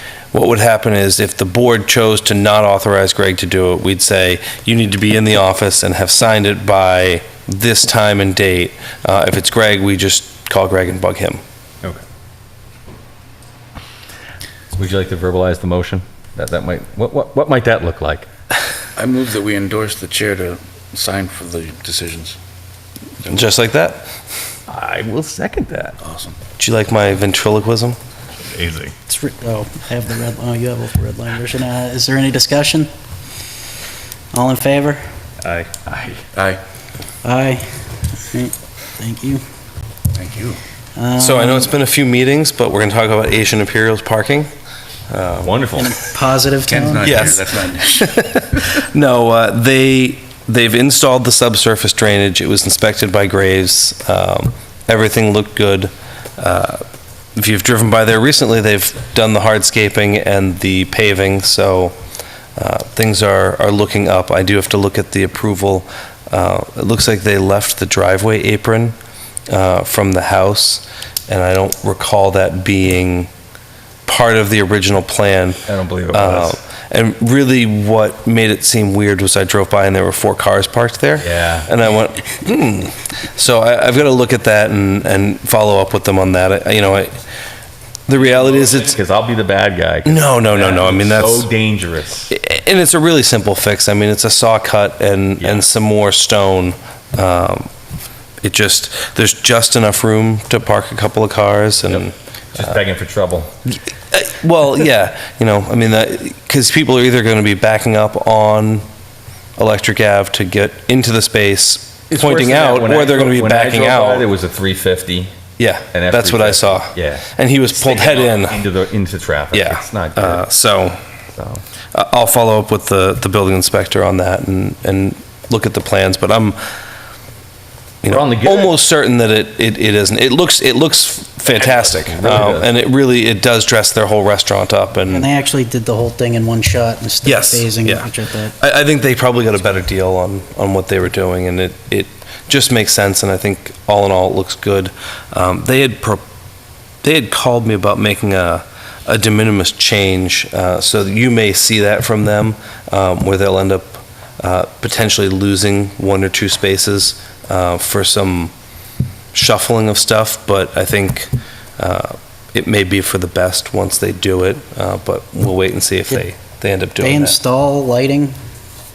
what would happen is if the board chose to not authorize Greg to do it, we'd say, you need to be in the office and have signed it by this time and date. Uh, If it's Greg, we just call Greg and bug him. Okay. Would you like to verbalize the motion? That, that might, what, what, what might that look like? I move that we endorse the chair to sign for the decisions. Just like that. I will second that. Awesome. Do you like my ventriloquism? Amazing. It's, re- oh, I have the red, oh, you have the red line version. Uh, is there any discussion? All in favor? Aye. Aye. Aye. Aye. Great, Thank you. Uh, Thank you. So I know it's been a few meetings, but we're going to talk about Asian Imperials parking. Wonderful. Positive Ken's tone? not here, Yes. that's not an issue. No, uh, they, they've installed the subsurface drainage. It was inspected by Graves. Um, Everything looked good. Uh, If you've driven by there recently, they've done the hardscaping and the paving, so uh, things are, are looking up. I do have to look at the approval. Uh, It looks like they left the driveway apron uh, from the house, and I don't recall that being part of the original plan. I don't believe it Uh, was. And really, what made it seem weird was I drove by and there were four cars parked there. Yeah. And I went, hmm. So I, I've got to look at that and, and follow up with them on that. I- You know, I, the reality is it's, Because I'll be the bad guy. 'cause no, no, no, that no. I is mean, that's, So dangerous. and it's a really simple fix. I mean, it's a saw cut and, Yeah. and some more stone. Um, it just, there's just enough room to park a couple of cars and. Just begging for trouble. Uh, Well, yeah, you know, I mean, because people are either going to be backing up on Electric Ave to get into the space, It's worse pointing than that. out, When or I they're going to drove- be when I backing drove by, out. There was a 350. yeah, an that's what I saw. F350. Yeah. and he was pulled head in. Into the, into traffic. Yeah, It's not Uh, good. so So, I- I'll follow up with the the building inspector on that and and look at the plans. But I'm, you We're know, on the good. almost certain that it, it it isn't. It looks it looks fantastic, It really Uh, does. and it really it does dress their whole restaurant up and. And they actually did the whole thing in one shot instead of Yes. phasing, yeah. which I thought, I, I think they probably got a better deal on, on what they were doing, and it, it just makes sense, and I think all in all, it looks good. Um, they had, pro- they had called me about making a, a de minimis change, uh, so you may see that from them, um, where they'll end up, uh, potentially losing one or two spaces, uh, for some shuffling of stuff, but I think, uh, it may be for the best once they do it, uh, but we'll wait and see if they, they end up doing they that. install lighting?